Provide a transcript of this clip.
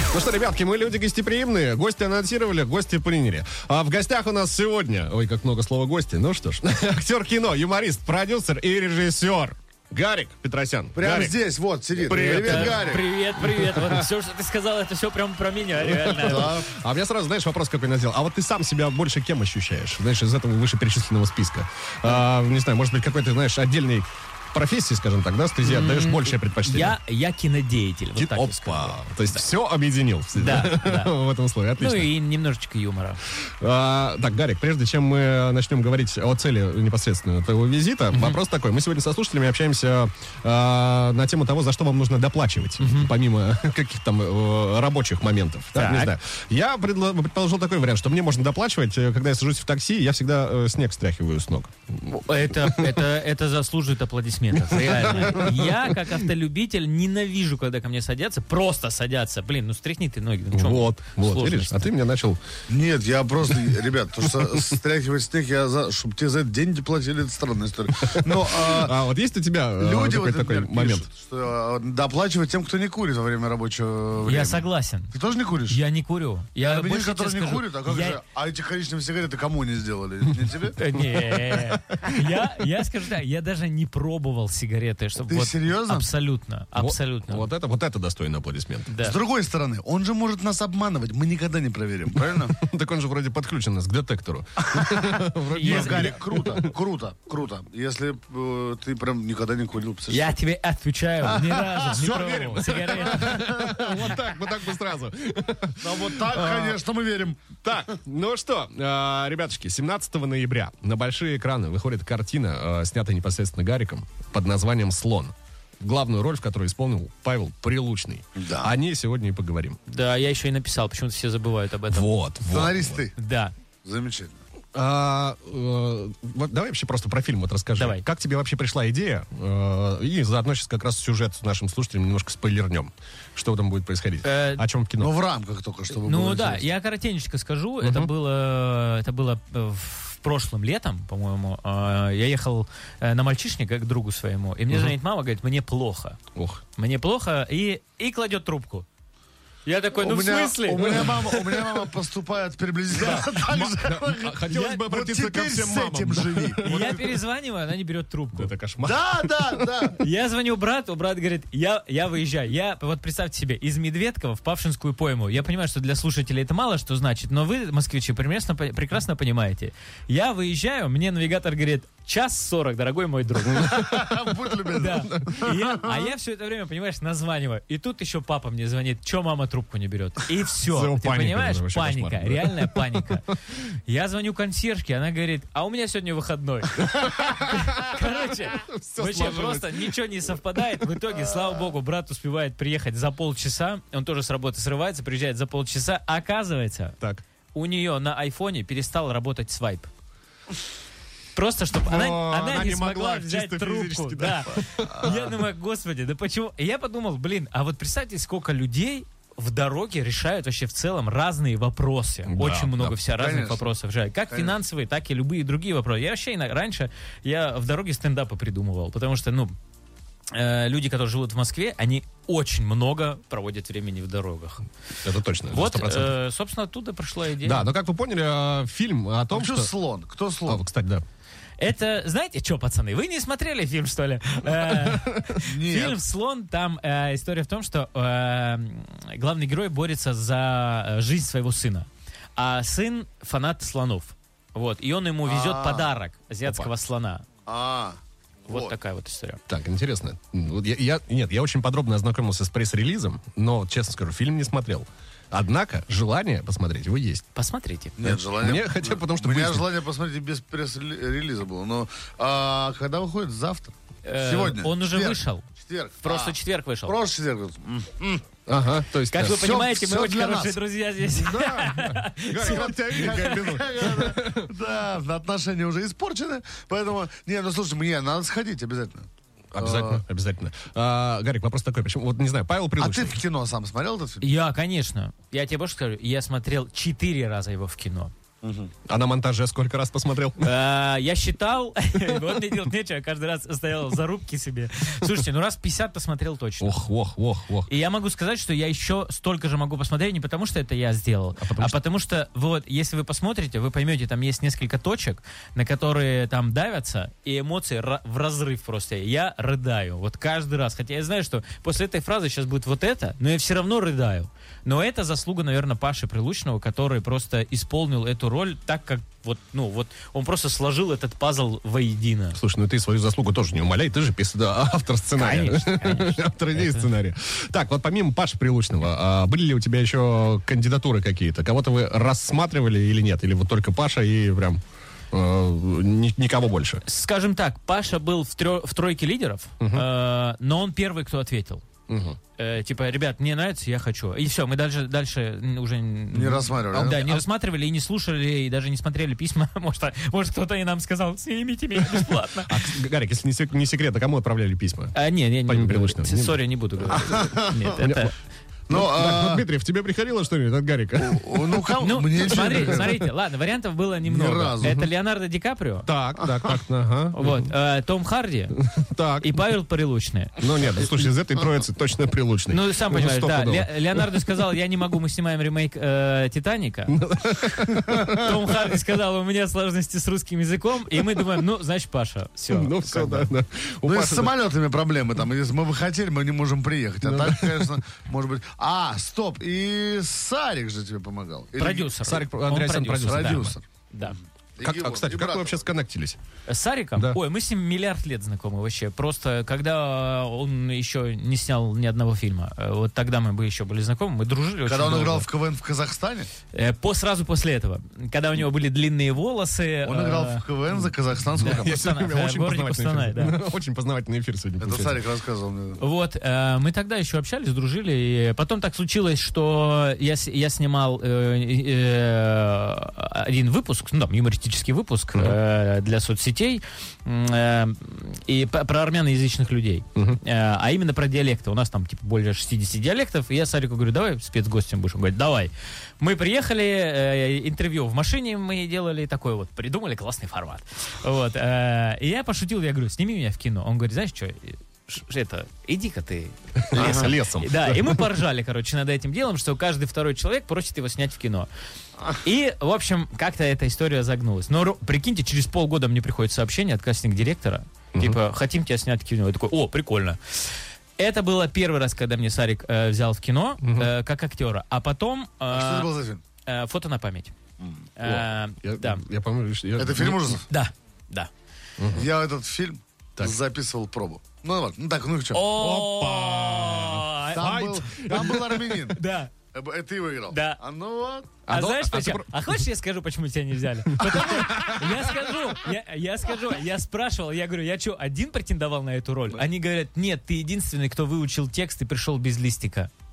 Ну что, ребятки, мы люди гостеприимные. Гости анонсировали, гости приняли. А в гостях у нас сегодня... Ой, как много слова гости. Ну что ж, актер кино, юморист, продюсер и режиссер. Гарик Петросян. Прямо Гарик. здесь, вот, сидит. Привет, Привет, да. Гарик. Привет, привет. Вот все, что ты сказал, это все прям про меня, реально. А, а у меня сразу, знаешь, вопрос какой надел. А вот ты сам себя больше кем ощущаешь? Знаешь, из этого вышеперечисленного списка. А, не знаю, может быть, какой-то, знаешь, отдельной профессии, скажем так, да, стези отдаешь большее предпочтение. Я, я кинодеятель. Вот так вот скажу. Опа! То есть все объединил. Да, да. В этом слове, Ну отлично. и немножечко юмора. А, так, Гарик, прежде чем мы начнем говорить о цели непосредственно твоего визита, вопрос такой. Мы сегодня со слушателями общаемся а, на тему того, за что вам нужно доплачивать, помимо каких-то там э, рабочих моментов. да, Так. не знаю. Я предло- предположил такой вариант, что мне можно доплачивать, э, когда я сажусь в такси, я всегда э, снег стряхиваю с ног. Это, это, это заслуживает аплодисментов, реально. Я, как автолюбитель, ненавижу, когда ко мне садятся, просто садятся. Блин, ну стряхни ты ноги. Ну, в чём вот, вот, видишь, сложность? а ты мне начал... Нет, я просто, ребят, потому что стряхивать снег, я за, чтобы тебе за это деньги платили, это странная история. Но а, А вот есть у тебя э, люди вот какой-то такой момент? что а, доплачивать тем, кто не курит во время рабочего времени. Я согласен. Ты тоже не куришь? Я не курю. Я А видишь, больше тебе которые не скажу, курят, а как я- же? А эти коричневые сигареты кому не сделали? Не тебе? Э, Не, я, я скажу так, я даже не пробовал сигареты, чтобы Ты вот серьезно? абсолютно, Вот- абсолютно. Вот, это, вот это достойно аплодисмент. Да. С другой стороны, он же может нас обманывать, мы никогда не проверим, правильно? Так он же вроде подключен нас к детектору. Ну, Если- Гарик, круто, круто, круто. Если э, ты прям никогда не курил, представляешь? Я тебе отвечаю, ни разу не Всё, пробовал верим. сигареты. Вот так, вот так бы сразу. Да вот так, А, конечно, мы верим. Так, ну что, э, ребятушки, 17 ноября на большие экраны выходит картина, э, снятая непосредственно Гариком, под названием «Слон». Главную роль, в которой исполнил Павел Прилучный. Да. О ней сегодня и поговорим. Да, я еще и написал, почему-то все забывают об этом. Вот, вот. Сценаристы. Да. Замечательно. А, э, вот давай вообще просто про фильм вот расскажи. Давай. Как тебе вообще пришла идея? Э, и заодно сейчас как раз сюжет нашим слушателям немножко спойлернем. Что там будет происходить? Э, О чем кино? Но Ну, в рамках только, чтобы Ну было да, интересно. я коротенечко скажу. Это было, это было э, в прошлом летом, по-моему. Э, Я ехал э, на мальчишника к другу своему, и мне звонит мама, говорит, мне плохо, ну, Ох. мне плохо, и и кладет трубку. Я такой, ну у в меня, смысле? У меня, мама, у меня мама поступает приблизительно так а же. Хотелось бы Вот обратиться ко теперь всем с мамам. этим живи. И Я перезваниваю, она не берет трубку. Это кошмар. Да, да, да. Я звоню брату, брат говорит, я, я выезжаю. Я, вот представьте себе, из Медведкова в Павшинскую пойму. Я понимаю, что для слушателей это мало что значит, но вы, москвичи, примерно, по- прекрасно понимаете. Я выезжаю, мне навигатор говорит, час сорок, дорогой мой друг. Будь любезен. Да. И я- а я все это время, понимаешь, названиваю. И тут еще папа мне звонит, че мама трубку не берет. И все. Всё, Ты паника, понимаешь, да, вообще паника, кошмар, да. реальная паника. Я звоню консьержке, она говорит, а у меня сегодня выходной. Короче, Всё вообще сложилось. просто ничего не совпадает. В итоге, слава богу, брат успевает приехать за полчаса. Он тоже с работы срывается, приезжает за полчаса. Оказывается, Так. у нее на айфоне перестал работать свайп. Просто чтобы она, О, она она не, не смогла могла взять чисто трубку. физически, Да. да. Я думаю, господи, да почему? И Я подумал, блин, а вот представьте, сколько людей в дороге решают вообще в целом разные вопросы. Да, Очень много да, вся разных конечно. вопросов решают. Как Конечно. финансовые, так и любые другие вопросы. Я вообще иногда- раньше я в дороге стендапы придумывал, потому что, ну, э, люди, которые живут в Москве, они очень много проводят времени в дорогах. Это точно. Вот, 100%. э, собственно, оттуда пошла идея. Да, но как вы поняли, э, фильм о том, А что что... слон? Кто А, слон? вот, кстати, да. Это, знаете что, пацаны, вы не смотрели фильм, что ли? Э, Нет. Фильм «Слон», там э, история в том, что э, главный герой борется за э, жизнь своего сына. А сын фанат слонов. Вот, и он ему везет А. подарок азиатского Опа. слона. А, Вот, Вот. такая вот история. Так, интересно. Вот я- я- нет, я очень подробно ознакомился с пресс-релизом, но, честно скажу, фильм не смотрел. Однако желание посмотреть его есть. Посмотрите. нет, желание... Мне хотя бы потому, что У меня выяснить. желание посмотреть без пресс-релиза было. Но а, когда выходит? Завтра? Э, Сегодня? он уже Четверг. вышел. Четверг. В прошлый А, четверг вышел. прошлый четверг. М. Ага, то есть... Как да. вы Всё- понимаете, мы всё очень для хорошие нас. друзья здесь. Гарик, рад тебя видеть, Гарик Бенур. Да, отношения уже испорчены. Поэтому, не, ну слушай, мне надо сходить обязательно. Обязательно, обязательно. А, Гарик, вопрос такой, почему, вот не знаю, Павел А ты Прилучный. в кино сам смотрел этот фильм? Я, конечно. Я тебе больше скажу, я смотрел четыре раза его в кино. А на монтаже сколько раз посмотрел? А, Я считал, вот мне делать нечего, я каждый раз стоял за рубки себе. Слушайте, ну раз 50 посмотрел точно. Ох, ох, ох, ох. И я могу сказать, что я еще столько же могу посмотреть, не потому что это я сделал, а потому, что... вот, если вы посмотрите, вы поймете, там есть несколько точек, на которые там давятся, и эмоции ра- в разрыв просто. Я рыдаю, вот каждый раз. Хотя я знаю, что после этой фразы сейчас будет вот это, но я все равно рыдаю. Но это заслуга, наверное, Паши Прилучного, который просто исполнил эту роль так, как вот, ну, вот он просто сложил этот пазл воедино. Слушай, ну ты свою заслугу тоже не умоляй, ты же пис- да, автор сценария. Конечно, конечно. Автор идеи сценария. Так, вот помимо Паши Прилучного, а были ли у тебя еще кандидатуры какие-то? Кого-то вы рассматривали или нет? Или вот только Паша и прям э, ни- никого больше? Скажем так, Паша был в, трё- в тройке лидеров, э, но он первый, кто ответил. Э, типа, ребят, мне нравится, я хочу. И все, мы дальше, дальше м, уже... а, Не рассматривали, Да, да? не рассматривали и не слушали, и даже не смотрели письма. Может, а- может кто-то и нам сказал, снимите меня бесплатно. Г- А, Гарик, если не сек- не секрет, а кому отправляли письма? А, не, не, не. Помимо буду говорить. Прилучного, не Сори, не буду говорить. Нет, это... Ну, Так, ну, а... Дмитриев, тебе приходило что-нибудь от Гарика? Ну, кому- Ну, мне чё- смотрите, смотрите, ладно, вариантов было немного. разу. Это Леонардо Ди Каприо, Так, так, так, ага. вот, э, Том Харди Так. и Павел Прилучный. Ну нет, ну, слушай, из этой троицы точно прилучный. Ну, сам понимаешь, да. стопудово. Ле- Леонардо сказал, я не могу, мы снимаем ремейк э, «Титаника». Ну. Том Харди сказал, у меня сложности с русским языком. И мы думаем, ну, значит, Паша, все. Ну, все, да, да. У Ну, и с Паши- самолетами проблемы там. Если мы бы хотели, мы не можем приехать. Ну А так, конечно, может быть... А, стоп, и Сарик же тебе помогал. Или- Продюсер. Сарик Он Андреасян продюсер. да. Продюсер. Да. И Как- а, его, кстати, и как вы брата. вообще сконнектились? С Сариком? Да. Ой, мы с ним миллиард лет знакомы вообще. Просто когда он еще не снял ни одного фильма, э, вот тогда мы бы еще были знакомы, мы дружили очень Когда он долго. играл в КВН в Казахстане, Э, По, сразу после этого, когда у него были длинные волосы. А. он э, играл в КВН за казахстанскую да. команду. Пустанай, всё время да, город познавательный Пустанай, эфир. Очень познавательный эфир сегодня. Это получается. Сарик рассказывал мне. Вот, э, мы тогда еще общались, дружили, и потом так случилось, что я, с- я снимал э, э, один выпуск, ну там юмористический выпуск э, для соцсетей, м, э, и п- про армяноязычных людей, Э, а именно про диалекты. У нас там типа более 60 диалектов, и я Сарику говорю, давай спецгостем будешь. Он говорит, давай. Мы приехали, э, интервью в машине мы делали, такой вот, придумали классный формат. Вот, э, и я пошутил, я говорю, сними меня в кино. Он говорит, знаешь что, Ш- это, иди-ка ты Лесом, лесом. да, и мы поржали, короче, над этим делом, что каждый второй человек просит его снять в кино. И, в общем, как-то эта история загнулась. Но ро- прикиньте, через полгода мне приходит сообщение от кастинг-директора, типа, хотим тебя снять в кино. Я такой, о, прикольно. Это было первый раз, когда мне Сарик э, взял в кино э, как актера, а потом э, Что это был за фильм? э, фото на память. Э, Я- да, Я помню, что я- Это фильм ужасов? да, да. Я этот фильм записывал пробу. Ну ладно, ну так, ну и что? Опа! Там был, там был армянин. Да. Э, б- э, Ты выиграл. Да. А ну вот. А, А то- знаешь а ты почему? про- А хочешь я скажу, почему тебя не взяли? Потому я скажу, я, я скажу, я спрашивал, я говорю, я что, один претендовал на эту роль? Они говорят, нет, ты единственный, кто выучил текст и пришел без листика.